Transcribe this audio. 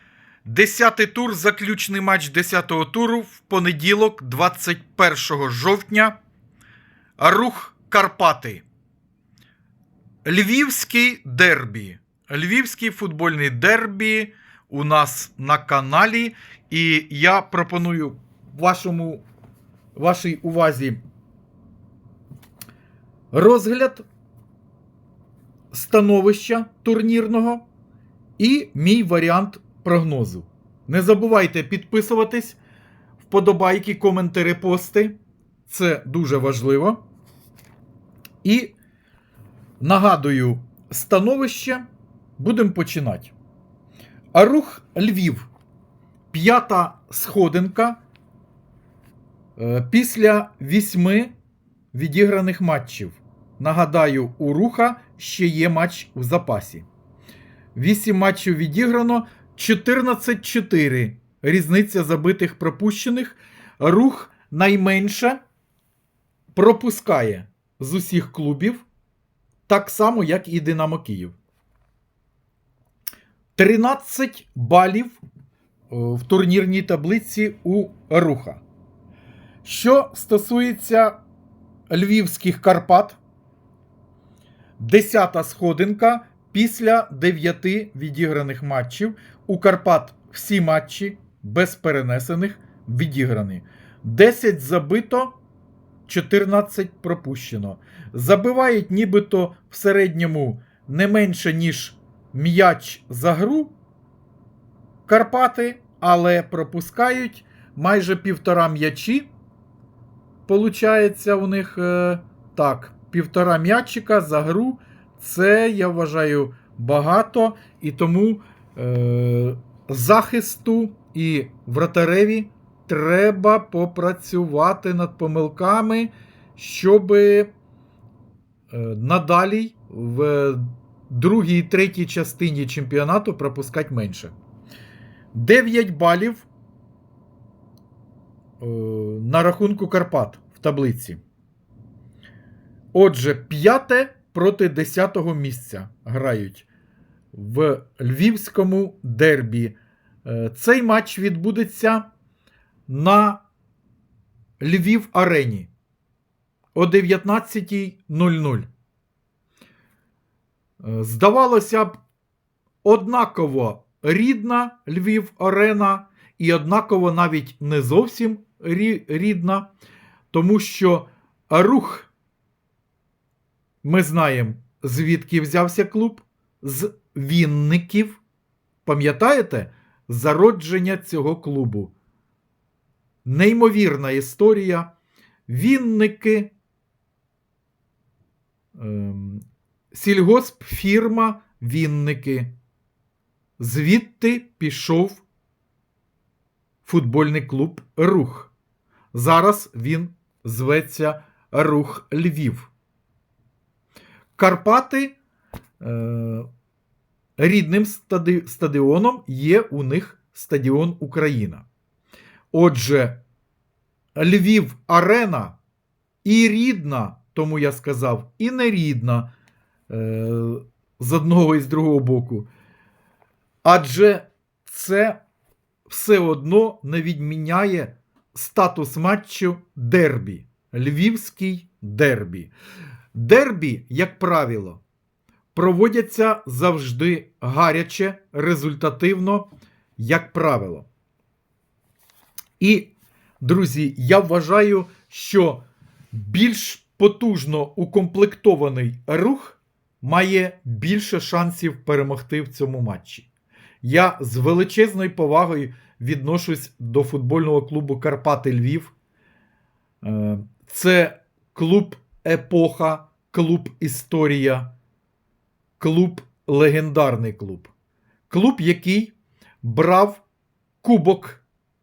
Десятий тур, заключний матч 10-го туру в понеділок, 21 жовтня. Рух Карпати. Львівський дербі. Львівський футбольний дербі у нас на каналі. І я пропоную вашому, вашій увазі розгляд становища турнірного і мій варіант прогнозу. Не забувайте підписуватись, вподобайки, коментарі, пости. Це дуже важливо. І нагадую, становище будемо починати. А рух Львів. П'ята сходинка е, після вісьми відіграних матчів. Нагадаю, у руха ще є матч в запасі. 8 матчів відіграно, 14-4. Різниця забитих пропущених. Рух найменше пропускає з усіх клубів, так само, як і Динамо Київ. 13 балів е, в турнірній таблиці у руха. Що стосується львівських Карпат, Десята сходинка після дев'яти відіграних матчів. У Карпат всі матчі без перенесених відіграні. 10 забито, 14 пропущено. Забивають нібито в середньому не менше, ніж м'яч за гру Карпати, але пропускають майже півтора м'ячі. Получається у них е, так півтора м'ячика за гру. Це, я вважаю, багато. І тому е- захисту і вратареві треба попрацювати над помилками, щоб е- надалі в другій і третій частині чемпіонату пропускати менше. 9 балів е- на рахунку Карпат в таблиці. Отже, п'яте проти десятого місця грають в львівському дербі. Е, Цей матч відбудеться на Львів Арені о 19.00. Е, Здавалося б, однаково рідна Львів Арена і однаково навіть не зовсім рідна, тому що рух. Ми знаємо, звідки взявся клуб? З Вінників. Пам'ятаєте зародження цього клубу? Неймовірна історія. Вінники. Ем, сільгоспфірма Вінники. Звідти пішов футбольний клуб Рух. Зараз він зветься Рух Львів. Карпати е, рідним стадіоном є у них стадіон Україна. Отже, Львів Арена і рідна, тому я сказав, і не рідна е, з одного і з другого боку. Адже це все одно не відміняє статус матчу дербі. Львівський дербі. Дербі, як правило, проводяться завжди гаряче, результативно, як правило. І, друзі, я вважаю, що більш потужно укомплектований рух має більше шансів перемогти в цьому матчі. Я з величезною повагою відношусь до футбольного клубу Карпати Львів. Е, Це клуб епоха, клуб історія, клуб легендарний клуб. Клуб, який брав кубок